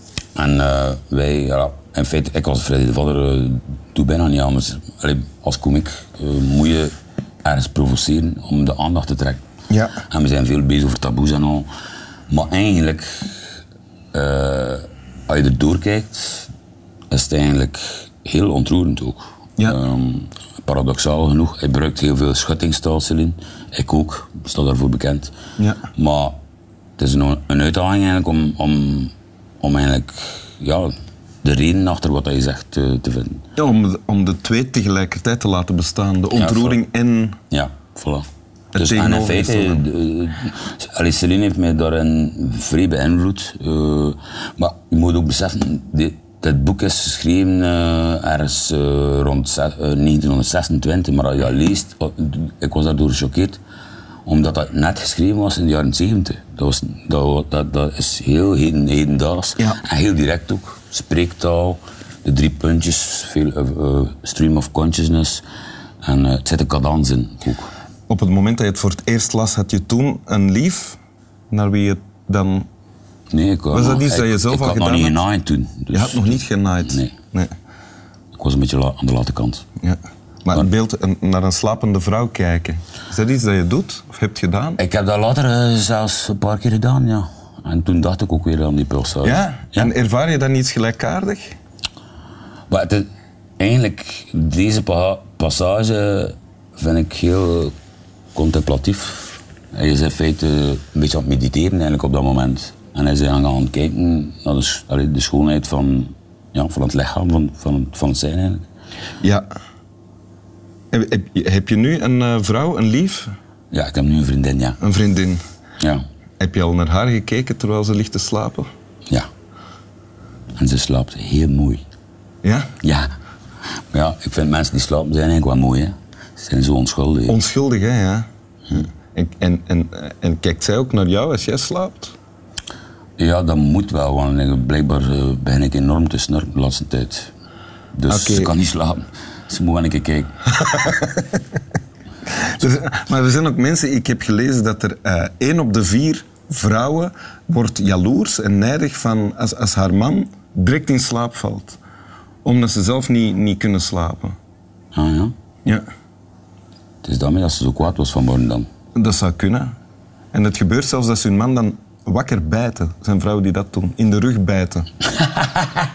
en eh, wij, ja, in feite, ik als Freddy de Vader doe bijna niet anders. Allee, als komiek moet je ergens provoceren om de aandacht te trekken. Ja. En we zijn veel bezig over taboes en al. Maar eigenlijk, eh, als je er doorkijkt, is het eigenlijk heel ontroerend ook. Ja. Ehm, paradoxaal genoeg, hij gebruikt heel veel schuttingstaal, Celine. Ik ook, sta daarvoor bekend. Ja. Maar het is een, een uitdaging eigenlijk om, om, om eigenlijk, ja, de reden achter wat hij zegt eh, te vinden. Ja, om, de, om de twee tegelijkertijd te laten bestaan. De ontroering en... Ja, voilà. Het Dus en in feite, de- allee, Celine heeft mij daarin vrij beïnvloed. Eh, maar je moet ook beseffen, dit, dit boek is geschreven eh, ergens eh, rond ze- eh, 1926, maar als je dat leest, oh, ik was daardoor gechoqueerd, omdat dat net geschreven was in de jaren 70. Dat, was, dat, dat, dat is heel heden, hedendaags Ja. en heel direct ook. Spreektaal, de drie puntjes, veel, eh, eh, stream of consciousness en eh, het zit een cadans in ook. Op het moment dat je het voor het eerst las, had je toen een lief naar wie je dan... Nee, ik had Was dat nog- iets dat ik- je zelf ik al had nog gedaan niet genaaid toen. Dus Je had nog niet genaaid. Nee. nee. Ik was een beetje aan de late kant. Ja. Maar het beeld een- naar een slapende vrouw kijken, is dat iets dat je doet of hebt gedaan? Ik heb dat later zelfs een paar keer gedaan, ja. En toen dacht ik ook weer aan die pulsar. Ja? En ervaar je dan iets gelijkaardig? Maar het eigenlijk, deze pa- passage vind ik heel contemplatief. Hij is in feite een beetje aan het mediteren eigenlijk op dat moment. En hij is aan het kijken naar de, schoonheid van, ja, van het lichaam, van, van, het- van het zijn eigenlijk. Ja. Heb, heb, je- heb je nu een eh, vrouw, een lief, Ja, ik heb nu een vriendin, ja. een vriendin? Ja. Heb je al naar haar gekeken terwijl ze ligt te slapen? Ja. En ze slaapt heel mooi. Ja? Ja. Maar ja, ik vind mensen die slapen zijn eigenlijk wel mooi, hè. Ze zijn zo onschuldig. Onschuldig, hè? Ja. En, en, en, en kijkt zij ook naar jou als jij slaapt? Ja, dat moet wel, want ik- blijkbaar eh, begin ik enorm te snurken de laatste tijd. Dus ze kan niet slapen. Ze moet wel een keer kijken. Er- maar er zijn ook mensen, ik heb gelezen dat er eh één op de vier vrouwen wordt jaloers en nijdig van als, als haar man direct in slaap valt. Omdat ze zelf niet, niet kunnen slapen. Ah ja. Ja, Het is daarmee dat ze zo kwaad was vanmorgen dan. dat zou kunnen. En het gebeurt zelfs dat ze hun man dan wakker bijten. Er zijn vrouwen die dat doen, in de rug bijten.